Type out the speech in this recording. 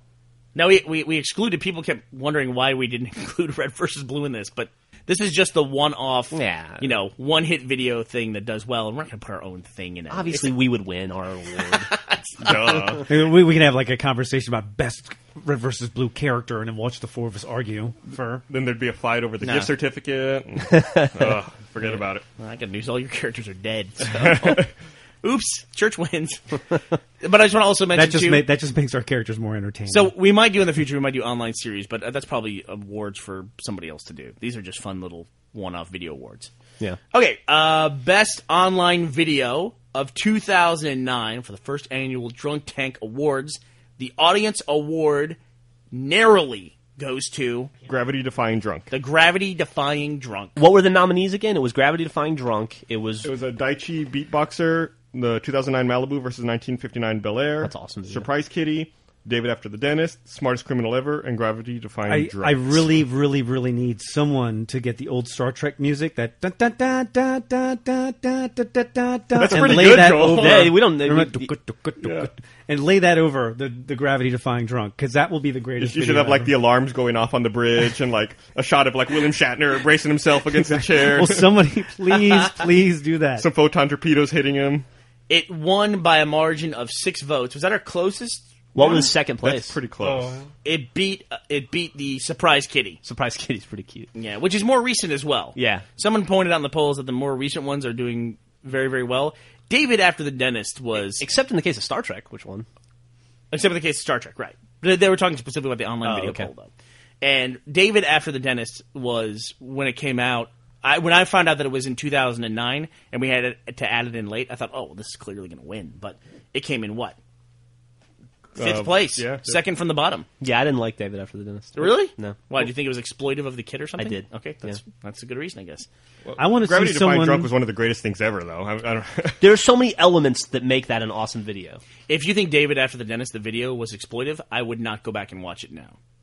Now we, we we excluded people kept wondering why we didn't include Red versus Blue in this, but this is just the one off, Yeah. you know, one hit video thing that does well, and we're not going to put our own thing in it. Obviously, we would win our award. Duh. We, we can have like a conversation about best red versus blue character, and then watch the four of us argue for. then there'd be a fight over the Nah. gift certificate. and- Ugh, forget about it. I got news. All your characters are dead. So. Oops, church wins. but I just want to also mention That just too, ma- that just makes our characters more entertaining. so we might do in the future. We might do online series, but that's probably awards for somebody else to do. These are just fun little one-off video awards. yeah. Okay, uh, best online video of 2009 for the first annual Drunk Tank Awards. The audience award narrowly goes to Gravity defying drunk. the Gravity Defying Drunk. What were the nominees again? It was Gravity Defying Drunk. It was, It was a Daichi beatboxer, the 2009 Malibu versus 1959 Bel Air. That's awesome, dude. Surprise Kitty, David After the Dentist, Smartest Criminal Ever, and Gravity Defying I, Drugs. I really, really, really need someone to get the old Star Trek music that da da da da da da da da da da da That's and pretty lay good, that Joel. over. Yeah, we don't- Remember, we- duka, duka, duka, Yeah. and lay that over the the gravity defying drunk because that will be the greatest. You should video have like ever. the alarms going off on the bridge and like a shot of like William Shatner bracing himself against the chair. Will somebody please, please do that? Some photon torpedoes hitting him. It won by a margin of six votes. Was that our closest? What was second place? That's pretty close. Oh. It beat uh, it beat the Surprise Kitty. Surprise Kitty's pretty cute. Yeah, which is more recent as well. Yeah. Someone pointed out in the polls that the more recent ones are doing very, very well. David After the Dentist was, Except in the case of Star Trek, which one? except for the case of Star Trek, right? But they were talking specifically about the online Oh, video okay. poll, though. And David After the Dentist was, when it came out, I, when I found out that it was in 2009 and we had it, to add it in late, I thought, oh, well, this is clearly going to win. But it came in what? Fifth Uh, place. yeah, fifth. Second from the bottom. Yeah, I didn't like David after the dentist. Really? No. Why? Do you think it was exploitive of the kid or something? did. Okay, that's, that's a good reason, I guess. I want to Gravity see Defying someone. Drunk was one of the greatest things ever, though. I, I don't, There are so many elements that make that an awesome video. If you think David after the dentist, the video was exploitive, I would not go back and watch it now